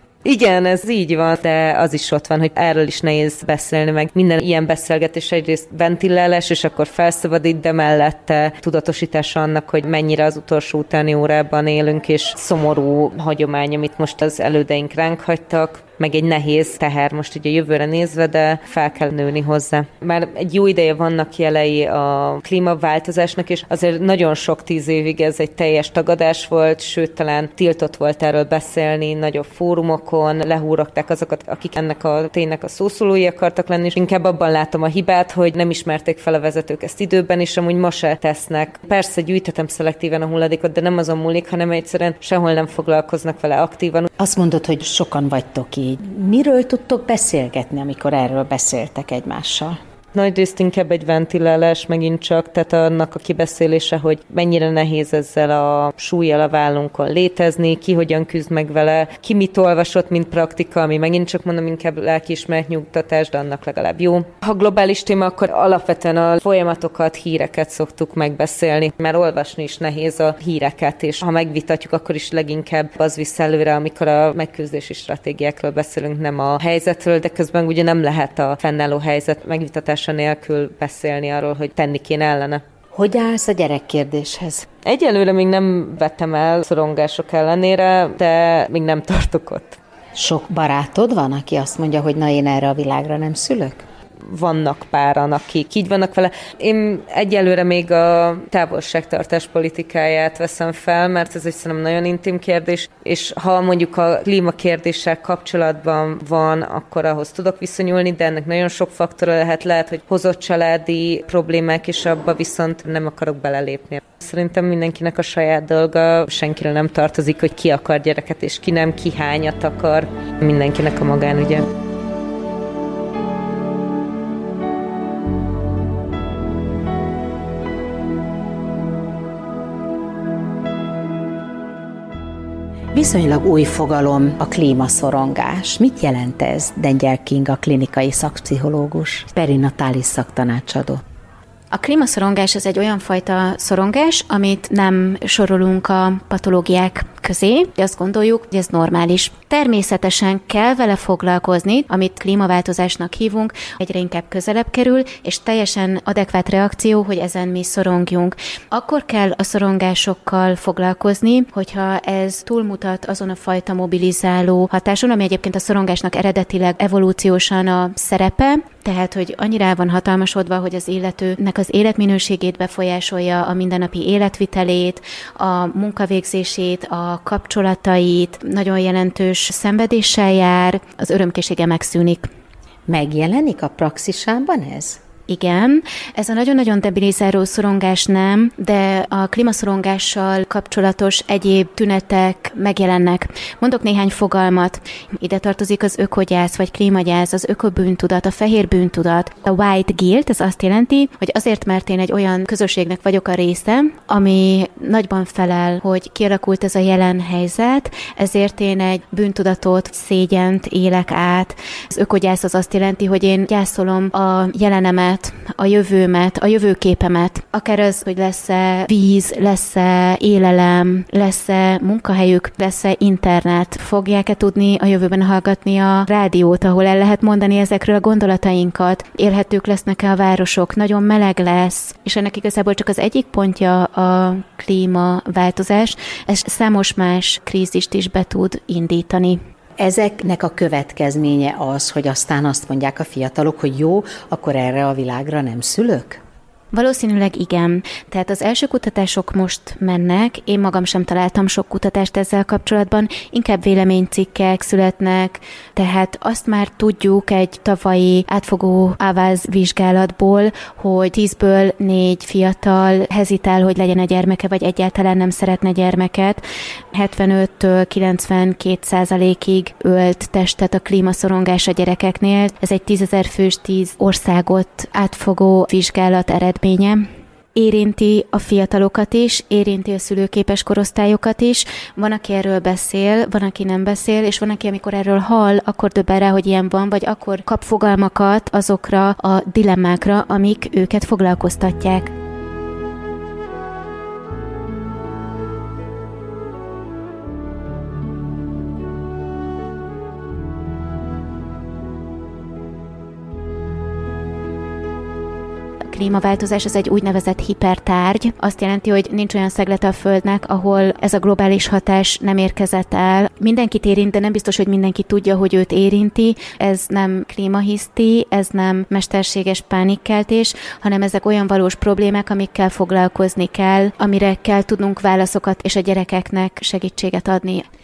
Igen, ez így van, de az is ott van, hogy erről is nehéz beszélni, meg minden ilyen beszélgetés egyrészt ventilálás, és akkor felszabadít, de mellette tudatosítás annak, hogy mennyire az utolsó utáni órában élünk, és szomorú hagyomány, amit most az elődeink ránk hagytak, meg egy nehéz teher most ugye jövőre nézve, de fel kell nőni hozzá. Már egy jó ideje vannak jelei a klímaváltozásnak, és azért nagyon sok tíz évig ez egy teljes tagadás volt, sőt talán tiltott volt erről beszélni nagyobb fórumokon, lehúrogták azokat, akik ennek a ténynek a szószólói akartak lenni, és inkább abban látom a hibát, hogy nem ismerték fel a vezetők ezt időben, és amúgy ma se tesznek. Persze gyűjthetem szelektíven a hulladékot, de nem azon múlik, hanem egyszerűen sehol nem foglalkoznak vele aktívan. Azt mondod, hogy sokan vagytok így így miről tudtok beszélgetni, amikor erről beszéltek egymással? Nagy részt inkább egy ventilálás megint csak, tehát annak a kibeszélése, hogy mennyire nehéz ezzel a súlyjal a vállunkon létezni, ki hogyan küzd meg vele, ki mit olvasott, mint praktika, ami megint csak mondom inkább lelkiismeret nyugtatás, de annak legalább jó. Ha globális téma, akkor alapvetően a folyamatokat, híreket szoktuk megbeszélni, mert olvasni is nehéz a híreket, és ha megvitatjuk, akkor is leginkább az visz előre, amikor a megküzdési stratégiákról beszélünk, nem a helyzetről, de közben ugye nem lehet a fennálló helyzet megvitatás tudása nélkül beszélni arról, hogy tenni kéne ellene. Hogy állsz a gyerekkérdéshez? Egyelőre még nem vettem el szorongások ellenére, de még nem tartok ott. Sok barátod van, aki azt mondja, hogy na én erre a világra nem szülök? Vannak páran, akik így vannak vele. Én egyelőre még a távolságtartás politikáját veszem fel, mert ez egy szerintem nagyon intim kérdés, és ha mondjuk a klímakérdéssel kapcsolatban van, akkor ahhoz tudok viszonyulni, de ennek nagyon sok faktora lehet, lehet, hogy hozott családi problémák, és abba viszont nem akarok belelépni. Szerintem mindenkinek a saját dolga, senkire nem tartozik, hogy ki akar gyereket, és ki nem, ki hányat akar. Mindenkinek a magánügye. Viszonylag új fogalom a klímaszorongás. Mit jelent ez, Dengyel King, a klinikai szakpszichológus, perinatális szaktanácsadó? A klímaszorongás az egy olyan fajta szorongás, amit nem sorolunk a patológiák közé. Azt gondoljuk, hogy ez normális. Természetesen kell vele foglalkozni, amit klímaváltozásnak hívunk, egyre inkább közelebb kerül, és teljesen adekvát reakció, hogy ezen mi szorongjunk. Akkor kell a szorongásokkal foglalkozni, hogyha ez túlmutat azon a fajta mobilizáló hatáson, ami egyébként a szorongásnak eredetileg evolúciósan a szerepe, tehát, hogy annyira van hatalmasodva, hogy az illetőnek az életminőségét befolyásolja, a mindennapi életvitelét, a munkavégzését, a kapcsolatait, nagyon jelentős szenvedéssel jár, az örömkészsége megszűnik. Megjelenik a praxisában ez? Igen, ez a nagyon-nagyon debilizáló szorongás nem, de a klímaszorongással kapcsolatos egyéb tünetek megjelennek. Mondok néhány fogalmat. Ide tartozik az ökogyász vagy klímagyász, az ökobűntudat, a fehér bűntudat. A white guilt, ez azt jelenti, hogy azért, mert én egy olyan közösségnek vagyok a része, ami nagyban felel, hogy kialakult ez a jelen helyzet, ezért én egy bűntudatot, szégyent élek át. Az ökogyász az azt jelenti, hogy én gyászolom a jelenemet, jövőmet, a jövőmet, a jövőképemet, akár az, hogy lesz-e víz, lesz-e élelem, lesz-e munkahelyük, lesz-e internet, fogják-e tudni a jövőben hallgatni a rádiót, ahol el lehet mondani ezekről a gondolatainkat, élhetők lesznek-e a városok, nagyon meleg lesz, és ennek igazából csak az egyik pontja a klímaváltozás, ez számos más krízist is be tud indítani. Ezeknek a következménye az, hogy aztán azt mondják a fiatalok, hogy jó, akkor erre a világra nem szülök? Valószínűleg igen. Tehát az első kutatások most mennek, én magam sem találtam sok kutatást ezzel kapcsolatban, inkább véleménycikkek születnek, tehát azt már tudjuk egy tavalyi átfogó áváz vizsgálatból, hogy tízből négy fiatal hezitál, hogy legyen egy gyermeke, vagy egyáltalán nem szeretne gyermeket. 75-től 92 százalékig ölt testet a klímaszorongás a gyerekeknél. Ez egy tízezer fős, tíz országot átfogó vizsgálat ered eredménye érinti a fiatalokat is, érinti a szülőképes korosztályokat is. Van, aki erről beszél, van, aki nem beszél, és van, aki amikor erről hall, akkor döbben rá, hogy ilyen van, vagy akkor kap fogalmakat azokra a dilemmákra, amik őket foglalkoztatják. Klímaváltozás az egy úgynevezett hipertárgy. Azt jelenti, hogy nincs olyan szeglete a Földnek, ahol ez a globális hatás nem érkezett el. Mindenkit érint, de nem biztos, hogy mindenki tudja, hogy őt érinti. Ez nem klímahiszti, ez nem mesterséges pánikkeltés, hanem ezek olyan valós problémák, amikkel foglalkozni kell, amire kell tudnunk válaszokat és a gyerekeknek segítséget adni.